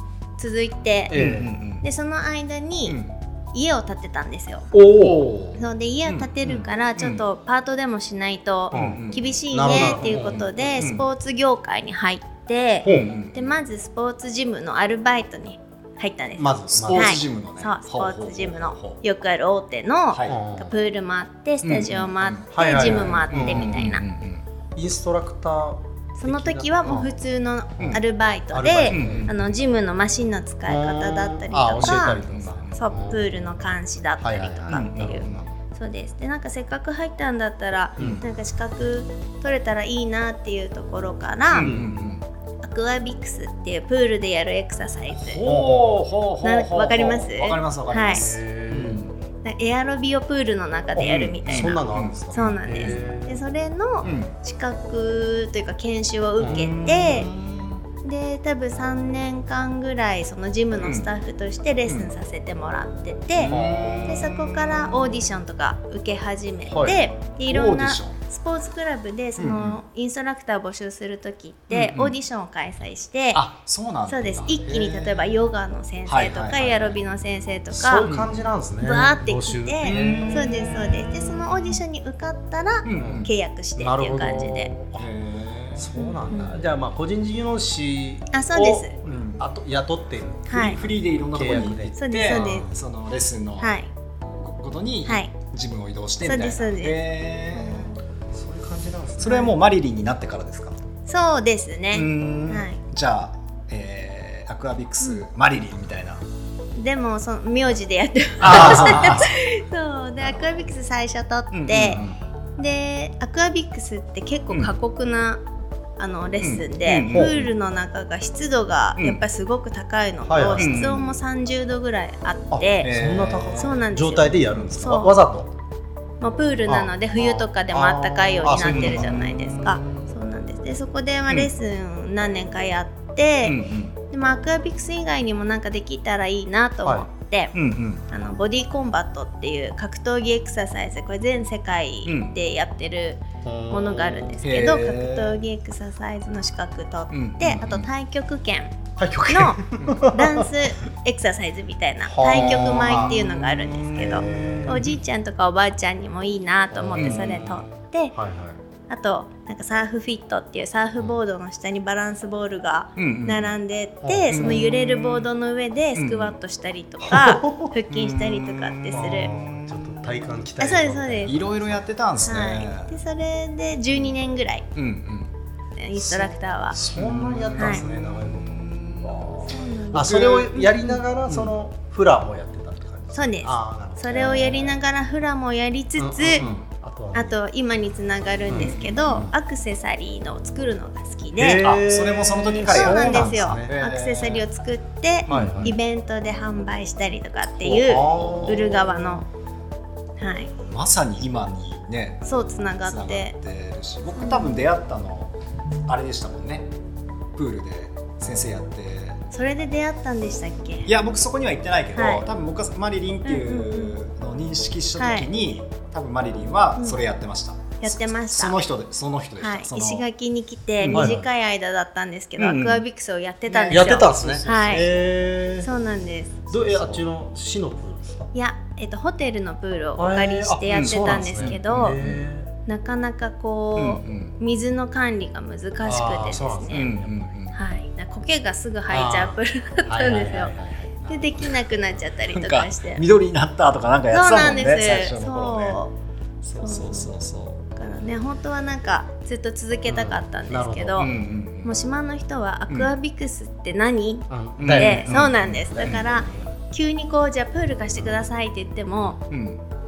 続いて、で、その間に。家を建てたんですよ。そうで家を建てるからちょっとパートでもしないと厳しいねっていうことでスポーツ業界に入ってっでまずスポーツジムのアルバイトに入ったんですまずスポーツジムのね、そうスポーツジムのよくある大手の、プールもあってスタジオもあって、ジムもあってみたいな、インストラクターその時はもう普通のアルバイトで、あのジムのマシンの使い方だったりとかそうプールの監視だったりとかっていう。そうですでなんかせっかく入ったんだったら、なんか資格取れたらいいなっていうところから、アクアビクスっていうプールでやるエクササイズわかりますわかりますわかります、エアロビをプールの中でやるみたいな、そうなんですでそれの資格というか研修を受けて、で多分3年間ぐらいそのジムのスタッフとしてレッスンさせてもらってて、でそこからオーディションとか受け始めて、でいろんなスポーツクラブでそのインストラクター募集する時ってオーディションを開催して、あそうなんそうです一気に例えばヨガの先生とかエアロビの先生とか、そういう感じなんですねバーって来てそうですそうですでそのオーディションに受かったら契約してっていう感じで、そうなんだ、じゃあまあ個人事業主あそうです、あと雇ってはい、フリーでいろんなところに行ってそうですそうですそのレッスンのことに自分を移動してみたいな、はい、そうですそうですそれはもうマリリンになってからですか、そうですね、はいじゃあ、えー、アクアビクス、マリリンみたいなでもその名字でやってましたそうでアクアビクス最初取って、でアクアビクスって結構過酷な、あのレッスンで、プールの中が湿度がやっぱりすごく高いのと、室温も30度ぐらいあって、そんな高そうなんです状態でやるんですかわざとまあ、プールなので冬とかでもあったかいようになってるじゃないですかそうなんですでそこでまあレッスン何年かやって、でもアクアビクス以外にもなんかできたらいいなと思って、あのボディコンバットっていう格闘技エクササイズこれ全世界でやってるものがあるんですけど、格闘技エクササイズの資格取って、あと太極拳 のダンスエクササイズみたいな太極舞っていうのがあるんですけど。おじいちゃんとかおばあちゃんにもいいなと思ってそれ取って、あとなんかサーフフィットっていうサーフボードの下にバランスボールが並んでて、その揺れるボードの上でスクワットしたりとか、腹筋したりとかってする。ちょっと体幹鍛えそうですそうです、いろいろやってたんですね、はいでそれで12年ぐらい、インストラクターはそんなにやったんですね、長いことあそれをやりながらそのフラもやってたって感じそうですそれをやりながらフラもやりつつ、あと今につながるんですけど、アクセサリーの作るのが好きで、それもその時からそうなんですよ、アクセサリーを作って、イベントで販売したりとかっていう売る側の、はい、まさに今にねそうつながってるし僕多分出会ったの、あれでしたもんねプールで先生やってそれで出会ったんでしたっけいや僕そこには行ってないけど、はい、多分僕はマリリンっていうのを認識した時に、多分マリリンはそれやってました、やってましたその人でその人でした、はい、石垣に来て短い間だったんですけど、アクアビクスをやってたんですよ、やってたんですねはいそうなんですどえあっちの市のプールですかいや、えっと、ホテルのプールをお借りしてやってたんですけど、なかなかこう、うんうん、水の管理が難しくてですねはい苔がすぐ生えちゃうプールだったんですよ。でできなくなっちゃったりとかして緑になったとかなんかやってたもんねそうそうそうそうそうだからね本当はなんかずっと続けたかったんですけど,、もう島の人は「アクアビクスって何って、そうなんです、だから急にこうじゃあプール貸してくださいって言っても、